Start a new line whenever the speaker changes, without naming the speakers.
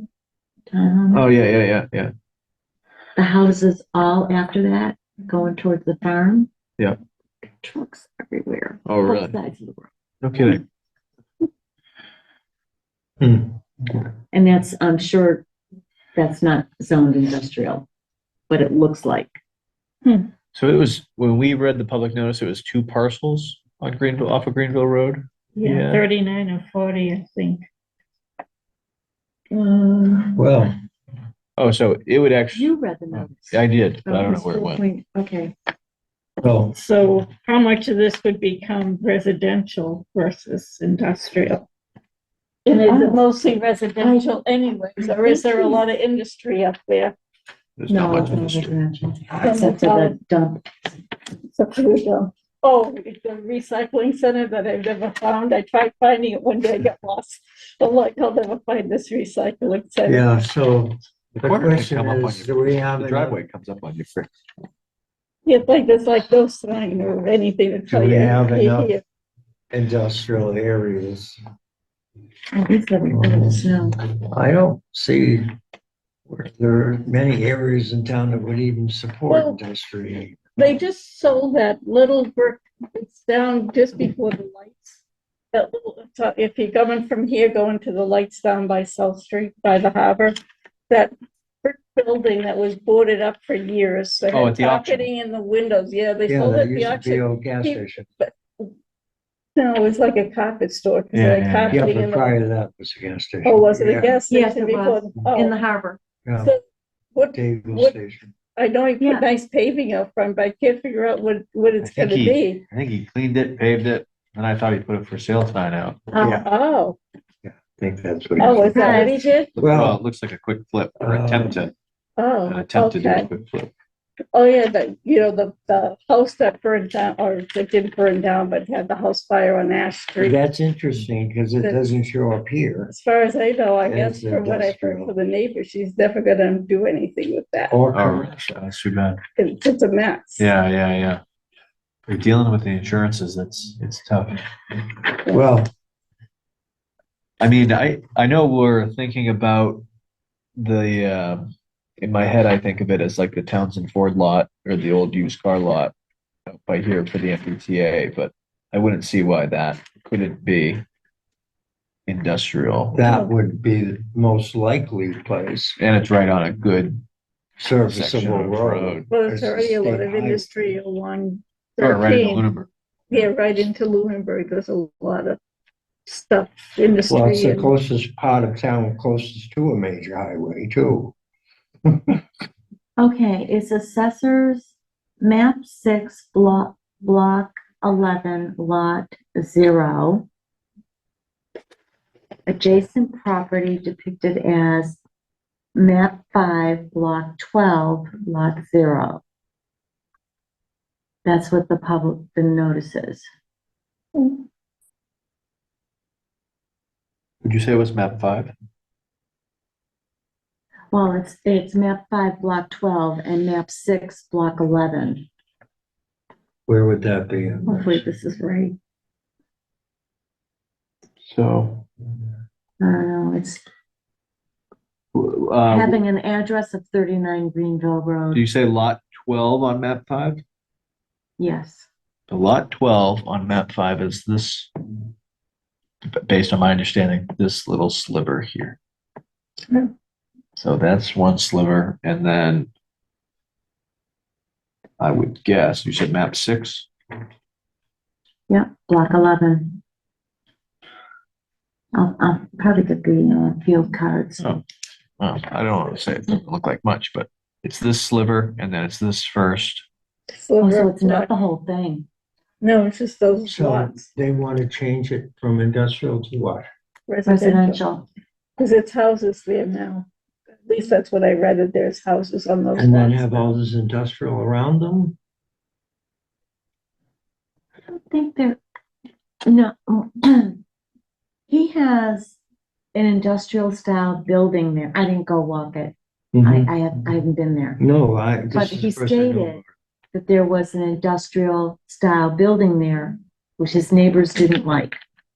Um,
Oh, yeah, yeah, yeah, yeah.
the houses all after that going towards the farm.
Yeah.
Trucks everywhere.
Oh,
both
really?
sides of the road.
No kidding. Hmm.
And that's, I'm sure, that's not zoned industrial, but it looks like.
So it was, when we read the public notice, it was two parcels on Greenville, off of Greenville Road? Yeah.
Yeah, thirty-nine or forty, I think. Um,
Well,
Oh, so it would actually,
You read the notice.
I did, but I don't know where it went.
Okay,
well,
so how much of this would become residential versus industrial? And is it mostly residential anyways, or is there a lot of industry up there?
There's not
no,
much
it's
of
not
a street.
residential. Except for the dump.
Except for the- Oh, the recycling center that I've never found. I tried finding it one day, I got lost. I'm like, I'll never find this recycling center.
yeah, so
The
the
corner can
question
come up on
is,
your-
do we have
The
enough,
driveway comes up on your, fr-
You'd think there's like no sign or anything to tell
we
you.
have
you're
enough?
here.
industrial areas?
I think that we put it snow.
I don't see where there are many areas in town that would even support
Well-
industrial.
They just sold that little brick, it's down just before the lights. That little, so if you're coming from here, going to the lights down by South Street, by the harbor, that brick building that was boarded up for years. They
Oh,
had
at the auction.
Carpeting in the windows, yeah, they
Yeah,
sold
there
it at the
used to be
auction.
old gas
Keep-
station.
No, it was like a carpet store, 'cause they
Yeah, yeah,
had
yeah.
Yeah,
carpeting in
but
the,
prior to that was a gas station.
oh, was it a gas
Yes,
station
it was.
before?
In the
Oh,
harbor.
Yeah,
so what,
Dayville
what-
Station.
I know he
Yeah.
put nice paving up front, but I can't figure out what, what it's
think
gonna
he-
be.
I think he cleaned it, paved it, and I thought he put a for sale sign out.
Uh,
Yeah.
Oh,
I think that's what.
oh, is
it is.
that what he did?
Well,
Well,
it looks like a quick flip or
Uh,
attempt to, an
Oh,
attempt to do a
okay.
quick flip.
Oh, yeah, the, you know, the, the house that burned down, or that didn't burn down, but had the house fire on Ash Street.
that's interesting because it
The-
doesn't show up here
As far as I know, I guess
It's
from what I heard
industrial.
from the neighbor, she's never gonna do anything with that.
or.
Oh, really? that's too bad.
It's just a mess.
Yeah, yeah, yeah. You're dealing with the insurances, that's, it's tough.
Well,
I mean, I, I know we're thinking about the, um in my head, I think of it as like the Townsend Ford lot or the old used car lot out by here for the MBTA, but I wouldn't see why that couldn't be industrial.
that would be the most likely place.
And it's right on a good, Section
serviceable
of
road.
road.
Well, there's
There's a
already a lot
state
of
highway.
industry along
or right in
thirteen.
Lunenburg.
Yeah, right into Lunenburg, there's a lot of stuff,
Well, it's
industry.
the
and-
closest part of town, closest to a major highway too.
Okay, it's assessors, map six, block, block eleven, lot zero. Adjacent property depicted as map five, block twelve, lot zero. That's what the public, the notice is.
Would you say it was map five?
Well, it's, it's map five, block twelve, and map six, block eleven.
Where would that be?
Hopefully this is right.
So.
I don't know, it's
Uh,
having an address of thirty-nine Greenville Road.
do you say lot twelve on map five?
Yes,
The lot twelve on map five is this, based on my understanding, this little sliver here.
Hmm.
So that's one sliver, and then I would guess, you said map six?
yeah, block eleven. I'll, I'll probably get the, uh, field cards.
Oh, well, I don't want to say it doesn't look like much, but it's this sliver, and then it's this first.
Oh,
Silver
So it's not
block.
the whole thing.
No, it's just those
So
lots,
they want to change it from industrial to what?
residential.
Residential,
Because it's houses there now. At least that's what I read, that there's houses on those
And then
lots.
have all this industrial around them?
I don't think there, no. He has an industrial style building there. I didn't go walk it. I, I have, I haven't been there.
No, I. this
But
is
he
the first I know.
stated that there was an industrial style building there, which his neighbors didn't like.